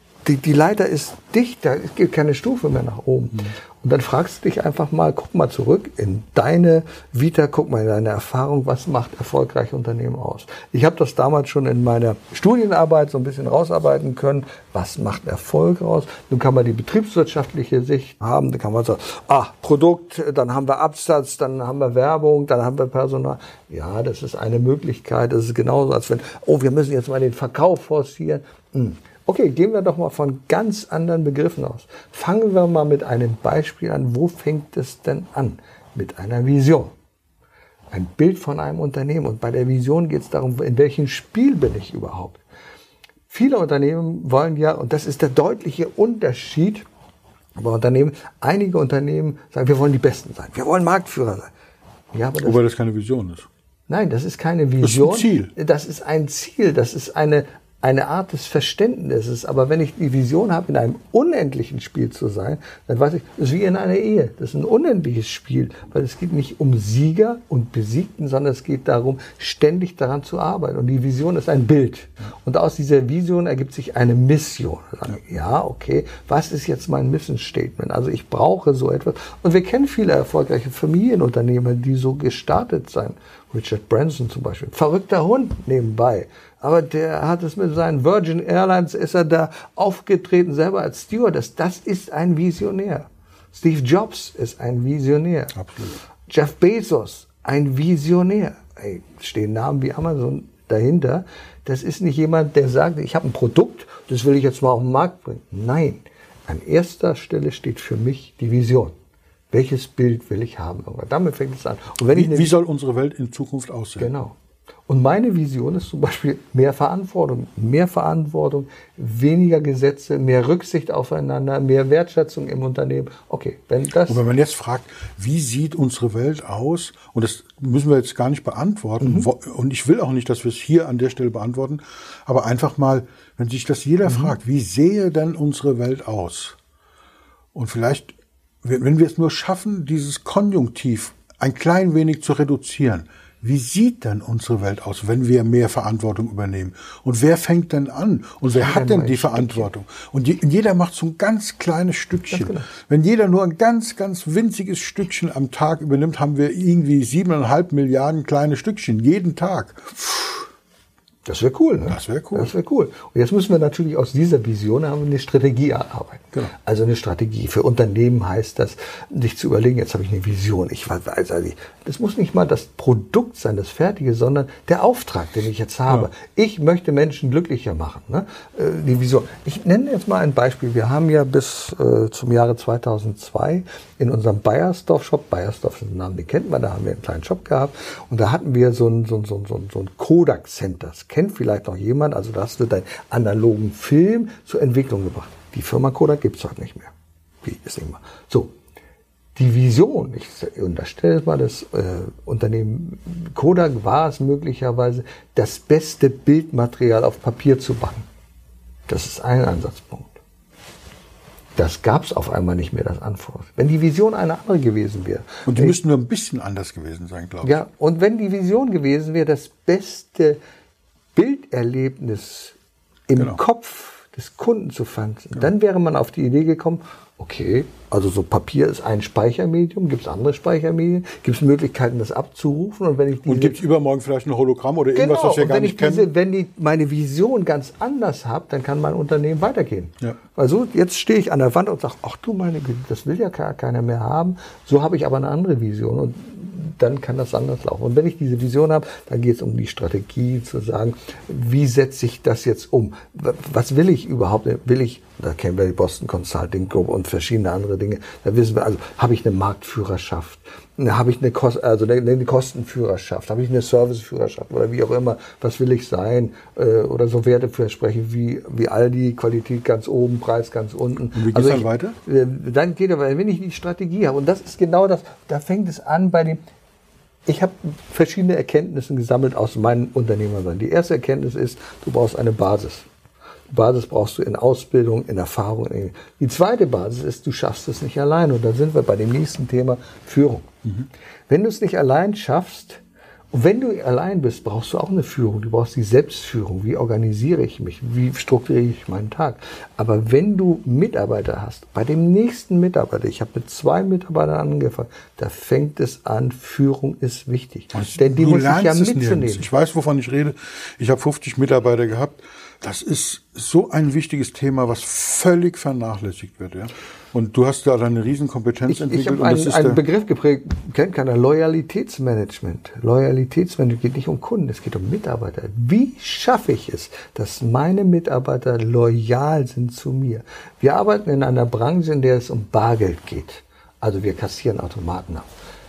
Die, die Leiter ist dicht, da gibt keine Stufe mehr nach oben. Mhm. Und dann fragst du dich einfach mal, guck mal zurück in deine Vita, guck mal in deine Erfahrung, was macht erfolgreiche Unternehmen aus? Ich habe das damals schon in meiner Studienarbeit so ein bisschen rausarbeiten können. Was macht Erfolg aus? Nun kann man die betriebswirtschaftliche Sicht haben. Da kann man sagen, ah, Produkt, dann haben wir Absatz, dann haben wir Werbung, dann haben wir Personal. Ja, das ist eine Möglichkeit. Das ist genauso, als wenn, oh, wir müssen jetzt mal den Verkauf forcieren. Hm. Okay, gehen wir doch mal von ganz anderen Begriffen aus. Fangen wir mal mit einem Beispiel an. Wo fängt es denn an? Mit einer Vision. Ein Bild von einem Unternehmen. Und bei der Vision geht es darum, in welchem Spiel bin ich überhaupt? Viele Unternehmen wollen ja, und das ist der deutliche Unterschied bei Unternehmen, einige Unternehmen sagen, wir wollen die Besten sein. Wir wollen Marktführer sein. Ja, aber das Wobei das keine Vision ist. Nein, das ist keine Vision. Das ist ein Ziel. Das ist ein Ziel. Das ist eine, eine Art des Verständnisses. Aber wenn ich die Vision habe, in einem unendlichen Spiel zu sein, dann weiß ich, das ist wie in einer Ehe. Das ist ein unendliches Spiel, weil es geht nicht um Sieger und Besiegten, sondern es geht darum, ständig daran zu arbeiten. Und die Vision ist ein Bild. Und aus dieser Vision ergibt sich eine Mission. Ja, okay, was ist jetzt mein Mission Statement? Also ich brauche so etwas. Und wir kennen viele erfolgreiche Familienunternehmer, die so gestartet sind. Richard Branson zum Beispiel. Verrückter Hund nebenbei. Aber der hat es mit seinen Virgin Airlines, ist er da aufgetreten, selber als Stewardess. Das ist ein Visionär. Steve Jobs ist ein Visionär. Absolut. Jeff Bezos, ein Visionär. Ey, stehen Namen wie Amazon dahinter. Das ist nicht jemand, der sagt, ich habe ein Produkt, das will ich jetzt mal auf den Markt bringen. Nein, an erster Stelle steht für mich die Vision. Welches Bild will ich haben? Damit fängt es an. Und wenn wie, ich wie soll unsere Welt in Zukunft aussehen? Genau. Und meine Vision ist zum Beispiel mehr Verantwortung, mehr Verantwortung, weniger Gesetze, mehr Rücksicht aufeinander, mehr Wertschätzung im Unternehmen. Okay, wenn das. Und wenn man jetzt fragt, wie sieht unsere Welt aus? Und das müssen wir jetzt gar nicht beantworten. Mhm. Und ich will auch nicht, dass wir es hier an der Stelle beantworten. Aber einfach mal, wenn sich das jeder mhm. fragt, wie sehe denn unsere Welt aus? Und vielleicht, wenn wir es nur schaffen, dieses Konjunktiv ein klein wenig zu reduzieren, wie sieht denn unsere Welt aus, wenn wir mehr Verantwortung übernehmen? Und wer fängt denn an? Und wer hat denn die Verantwortung? Und jeder macht so ein ganz kleines Stückchen. Genau. Wenn jeder nur ein ganz, ganz winziges Stückchen am Tag übernimmt, haben wir irgendwie siebeneinhalb Milliarden kleine Stückchen jeden Tag. Puh. Das wäre cool. Ne? Das wäre cool. Das wäre cool. Und jetzt müssen wir natürlich aus dieser Vision haben eine Strategie erarbeiten. Genau. Also eine Strategie. Für Unternehmen heißt das, sich zu überlegen, jetzt habe ich eine Vision. Ich weiß, also das muss nicht mal das Produkt sein, das Fertige, sondern der Auftrag, den ich jetzt habe. Ja. Ich möchte Menschen glücklicher machen. Ne? Äh, die Vision. Ich nenne jetzt mal ein Beispiel. Wir haben ja bis äh, zum Jahre 2002 in unserem Bayersdorf-Shop, Bayersdorf ist ein Name, den kennt man, da haben wir einen kleinen Shop gehabt und da hatten wir so ein, so ein, so ein, so ein Kodak-Center kennt vielleicht noch jemand. Also da hast du deinen analogen Film zur Entwicklung gebracht. Die Firma Kodak gibt es heute nicht mehr. Wie ist mehr. So, die Vision, ich unterstelle mal, das äh, Unternehmen Kodak war es möglicherweise, das beste Bildmaterial auf Papier zu bauen. Das ist ein Ansatzpunkt. Das gab es auf einmal nicht mehr, das Anforderung. Wenn die Vision eine andere gewesen wäre. Und die müssten nur ein bisschen anders gewesen sein, glaube ich. Ja, und wenn die Vision gewesen wäre, das beste Bilderlebnis im genau. Kopf des Kunden zu fangen, ja. dann wäre man auf die Idee gekommen, okay, also so Papier ist ein Speichermedium, gibt es andere Speichermedien, gibt es Möglichkeiten, das abzurufen und wenn ich diese, und gibt es übermorgen vielleicht ein Hologramm oder genau, irgendwas, was wir gar nicht diese, kennen? Wenn ich meine Vision ganz anders habe, dann kann mein Unternehmen weitergehen. Ja. Also jetzt stehe ich an der Wand und sage, ach du meine Güte, das will ja keiner mehr haben. So habe ich aber eine andere Vision und dann kann das anders laufen. Und wenn ich diese Vision habe, dann geht es um die Strategie zu sagen, wie setze ich das jetzt um? Was will ich überhaupt? Will ich, da kennen wir die Boston Consulting Group und verschiedene andere Dinge, da wissen wir, also habe ich eine Marktführerschaft? Habe ich eine, Kost, also eine Kostenführerschaft? Habe ich eine Serviceführerschaft? Oder wie auch immer? Was will ich sein? Äh, oder so Werteversprechen wie, wie Aldi, Qualität ganz oben, Preis ganz unten. Und wie geht also dann weiter? Äh, dann geht aber, wenn ich die Strategie habe, und das ist genau das, da fängt es an bei dem, ich habe verschiedene Erkenntnisse gesammelt aus meinem Unternehmersein. Die erste Erkenntnis ist, du brauchst eine Basis. Die Basis brauchst du in Ausbildung, in Erfahrung. Die zweite Basis ist, du schaffst es nicht allein. Und da sind wir bei dem nächsten Thema Führung. Mhm. Wenn du es nicht allein schaffst, und wenn du allein bist, brauchst du auch eine Führung. Du brauchst die Selbstführung. Wie organisiere ich mich? Wie strukturiere ich meinen Tag? Aber wenn du Mitarbeiter hast, bei dem nächsten Mitarbeiter, ich habe mit zwei Mitarbeitern angefangen, da fängt es an, Führung ist wichtig. Und Denn die muss ich ja mitzunehmen. Ich weiß, wovon ich rede. Ich habe 50 Mitarbeiter gehabt. Das ist so ein wichtiges Thema, was völlig vernachlässigt wird. Ja? Und du hast da eine Riesenkompetenz ich, entwickelt. Ich habe einen, einen Begriff geprägt, kennt keiner, Loyalitätsmanagement. Loyalitätsmanagement geht nicht um Kunden, es geht um Mitarbeiter. Wie schaffe ich es, dass meine Mitarbeiter loyal sind zu mir? Wir arbeiten in einer Branche, in der es um Bargeld geht. Also wir kassieren Automaten ab.